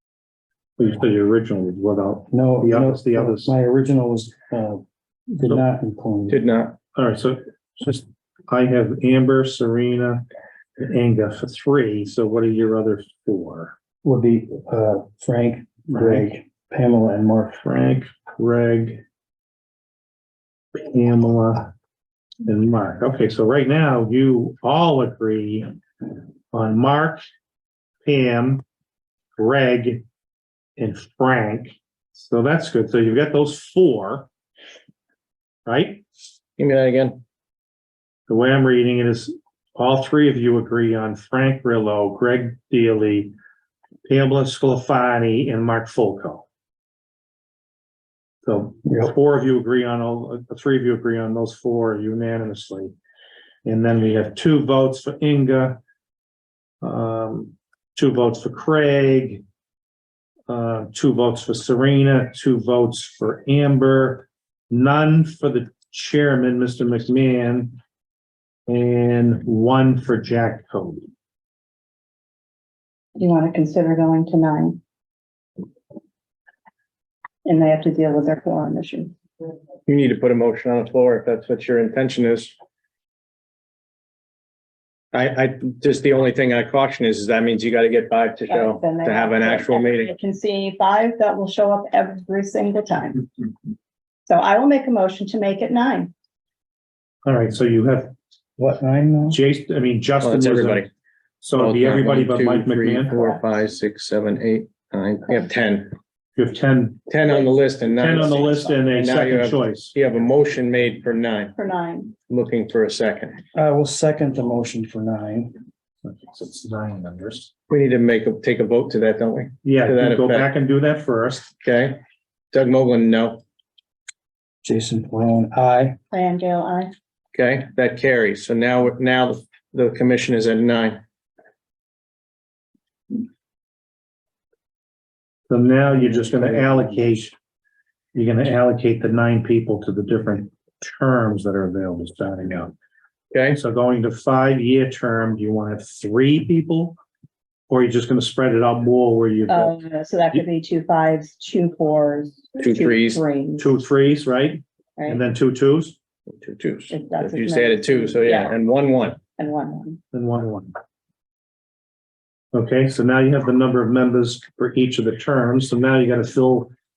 who you said your original was without, No. The no, others- the others. My original was, uh, did No. not include. Did not. all right, so just, I have Amber, Serena, and Inga for three, so what are your other four? Would be, uh, Frank, Greg, Pamela and Mark. Frank, Greg, Pamela, and Mark. Okay, so right now you all agree on Mark, Pam, Greg, and Frank. So that's good. So you've got those four, right? Give me that again. The way I'm reading it is all three of you agree on Frank Rillo, Greg Dealey, Pamela Sclafani, and Mark Fulco. So the four of you agree on all, the three of you agree on those four unanimously. And then we have two votes for Inga. Um, two votes for Craig. Uh, two votes for Serena, two votes for Amber, none for the chairman, Mr. McMahon. And one for Jack Cody. you want to consider going to nine. And they have to deal with their forum issue. You need to put a motion on the floor if that's what your intention is. I, I, just the only thing I caution is, is that means you got to get five to show, Then they to have an actual I meeting. can see five that will show up every single time. So I will make a motion to make it nine. All right, so you have What, nine now? Jason, I mean, Justin. Well, it's was a- everybody. So it'd be everybody but One, two, Mike three, McMahon. Four, five, six, seven, eight, nine, you have ten. You have ten, Ten on the list and nine. ten on the list and a And now you second have- choice. You have a motion made for nine, For nine, looking for a second. I will second the motion for nine. So It's nine numbers. We need to make, a take a vote to that, don't we? Yeah, To that you go effect. back and do that first. Okay? Doug Moglen, no. Jason Peron, aye. Diane Gale, I. Okay, that carries. So now, now the- the commission is at nine. So now you're just gonna allocate, you're gonna allocate the nine people to the different terms that are available starting out. Okay, So going to five-year term, do you want to have three people? Or you're just gonna spread it out more where you've got Uh, so that could be two fives, two fours. Two threes. Threes, two threes, right? right? And then two twos two twos. If that's If You as just many. added two, so yeah, and one, one. And one, one. and one one. Okay, so now you have the number of members for each of the terms. So now you gotta fill